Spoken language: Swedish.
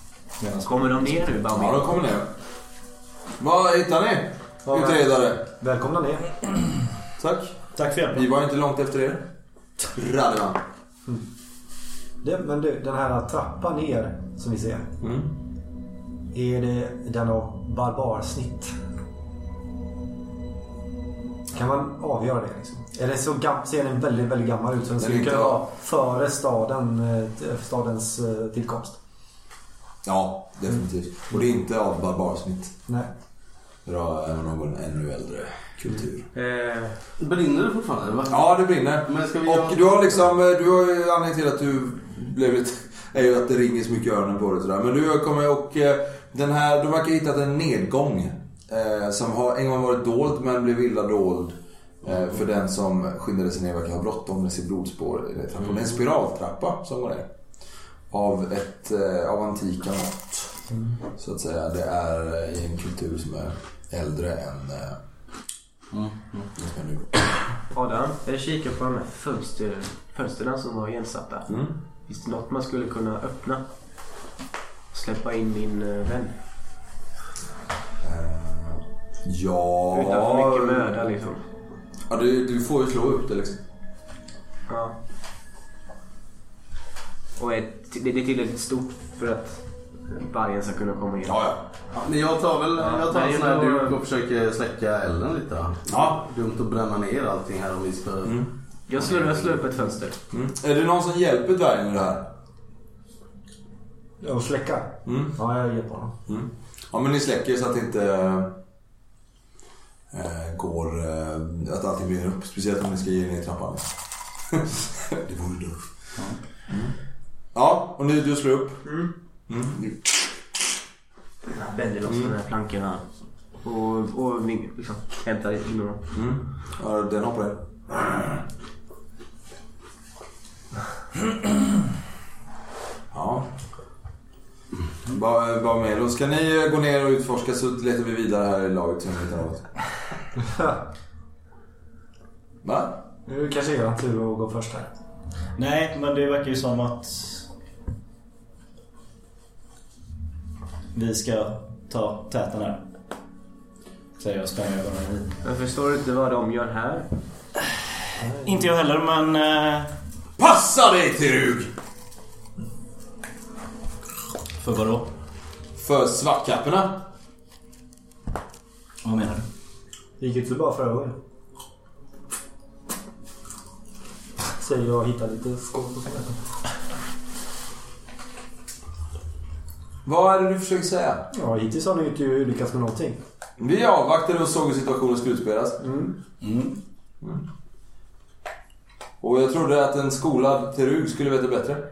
Medan Kommer de ner nu Ja, Bambi? de kommer ner. Vad hittar ni? Utredare. Välkomna ner. Tack. Tack för hjälpen. Vi var inte långt efter er. Radivan. Det, men du, den här trappan ner som vi ser. Mm. Är det den av barbarsnitt? Kan man avgöra det? Liksom? Är det så gam- ser den väldigt, väldigt gammal ut? Så den skulle inte kunna av- vara före staden, eh, t- stadens eh, tillkomst? Ja, definitivt. Och det är inte av barbarsnitt. Nej. dra någon ännu äldre kultur. Eh, brinner det fortfarande? Va? Ja, det brinner. Men ska vi och göra- du har liksom, du har ju anledningen till att du blev lite, är ju att det ringer så mycket i öronen på dig och sådär. Men du kommer och eh, den här, du verkar ha hittat en nedgång. Eh, som har en gång varit dold men blev illa dold. Eh, för den som skyndade sig ner verkar ha bråttom med sitt blodspår. i trappan. Mm. Det är en spiraltrappa som går ner. Av, ett, eh, av antika mått. Mm. Så att säga. Det är eh, i en kultur som är äldre än eh, Mm, den som är nu. Adam, jag kikar på de här fönster, fönsterna som var igensatta. Mm. Finns det något man skulle kunna öppna? Släppa in min eh, vän. Eh, Ja... Utan för mycket möda liksom. Ja, du, du får ju slå upp det liksom. Ja. Och ett, det det är tillräckligt stort för att vargen ska kunna komma in. Ja, men jag tar väl jag tar en Nej, sån här då- duk och försöker släcka elden lite. då. Ja. Dumt att bränna ner allting här om vi ska... Jag slår, jag slår upp ett fönster. Mm. Är det någon som hjälper dvärgen med det här? Och släcka? Mm. Ja, jag hjälper honom. Mm. Ja, men ni släcker så att det inte eh, går... Eh, att allting brinner upp. Speciellt om ni ska ge er ner i trappan. det vore dumt. Mm. Ja, och nu du slår upp. Mm. Jag Vänder loss de här plankorna. Och, och ving- liksom, hämtar in honom. Mm. Ja, den hoppar in. Ja. Bara, bara med. Då ska ni gå ner och utforska så letar vi vidare här i laget. som vi hittar något. Va? Nu kanske jag har tur att gå först här. Nej, men det verkar ju som att vi ska ta täten här. Säger jag och spänner ögonen hit. Jag förstår inte vad de gör här. Inte jag heller, men... eh, Passa dig till rygg! För vadå? För svartkapporna. Vad menar du? Det gick inte så bra förra gången. Säger jag och hittar lite skåp och sådär. Vad är det du försöker säga? Ja, hittills har ni ju inte lyckats med någonting. Vi avvaktade och såg hur situationen skulle utspelas. Mm. Och jag trodde att en skolad terug skulle veta bättre.